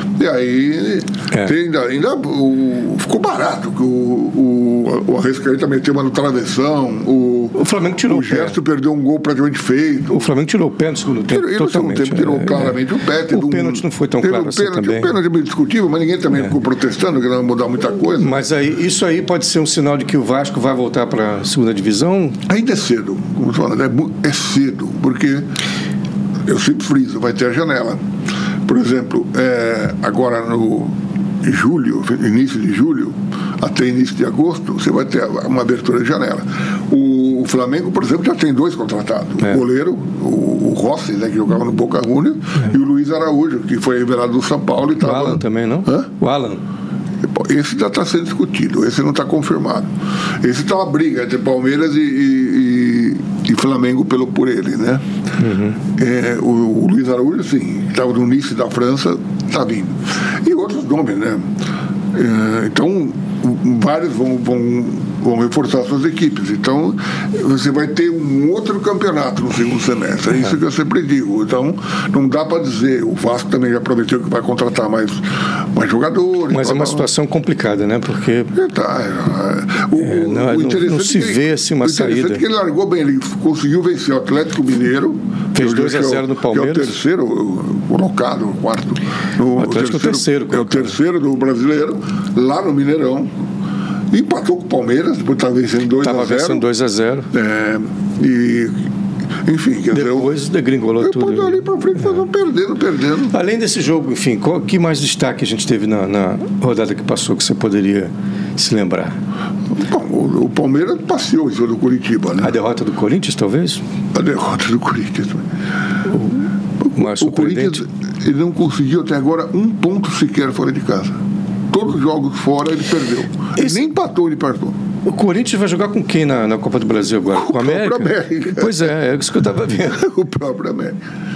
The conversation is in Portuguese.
E aí É. tem ainda, ainda o- ficou barato que o, o, o Arrascaeta meteu uma no travessão, o, O Flamengo tirou o o pé. Gerson perdeu um gol praticamente feito. O Flamengo tirou o pé no segundo tempo. Ele no segundo totalmente. tempo tirou é, claramente o pé. teve O um- pênalti não foi tão teve claro um assim pênalti, também. É. Um pênalti meio discutível, mas ninguém também ficou protestando, que não ia mudar muita coisa. Mas aí, isso aí pode ser um sinal de que o Vasco vai voltar para a segunda divisão? Ainda é cedo, como eu tô falando, é, mu- é cedo, porque eu sempre friso, vai ter a janela. Por exemplo, é, agora no em julho, início de julho, até início de agosto, você vai ter uma abertura de janela. O, o Flamengo, por exemplo, já tem dois contratados. É. O goleiro, o, o Rossi, né, que jogava no Boca Juniors, e o Luiz Araújo, que foi revelado do São Paulo e É. O estava... Alan também, não? Hã? O Alan. Esse já está sendo discutido, esse não está confirmado. Esse está uma briga entre Palmeiras e, e- e- e Flamengo pelo, por ele, né? Uhum. É, o, o Luiz Araújo, sim, estava no início da França, está vindo. E outros nomes, né? É, então, o- vários vão, vão, vão reforçar suas equipes. Então, você vai ter um outro campeonato no segundo semestre. É Uhum. isso que eu sempre digo. Então, não dá para dizer. O Vasco também já prometeu que vai contratar mais, mais jogadores. Mas é uma tal, tal. situação complicada, né? Porque É, tá, é, o- É, não, o não- interessante não se é que ele- vê, assim, uma o interessante saída. é que ele largou bem, ele conseguiu vencer o Atlético Mineiro. Fez que 2 a hoje é o- 0 no que Palmeiras. É o terceiro o- colocado, o quarto. No- O Atlético é o terceiro É o colocado. terceiro do brasileiro, lá no Mineirão. E Empatou com o Palmeiras, depois estava vencendo 2 estava a 0 vencendo 2 a 0 É, e, enfim, quer dizer, o- Depois degringolou depois tudo. né? dali pra frente, nós vamos perdendo, perdendo. Além desse jogo, enfim, qual que mais destaque a gente teve na, na rodada que passou que você poderia se lembrar? Bom, o, o Palmeiras passeou em cima do Curitiba, né? A derrota do Corinthians, talvez? A derrota do Corinthians. O mais O Corinthians surpreendente? ele não conseguiu até agora um ponto sequer fora de casa. todos os jogos fora ele perdeu. Esse... Nem empatou, ele empatou. O Corinthians vai jogar com quem na, na Copa do Brasil agora? Com, com a América? América? Pois é, é isso que eu estava vendo. o próprio América.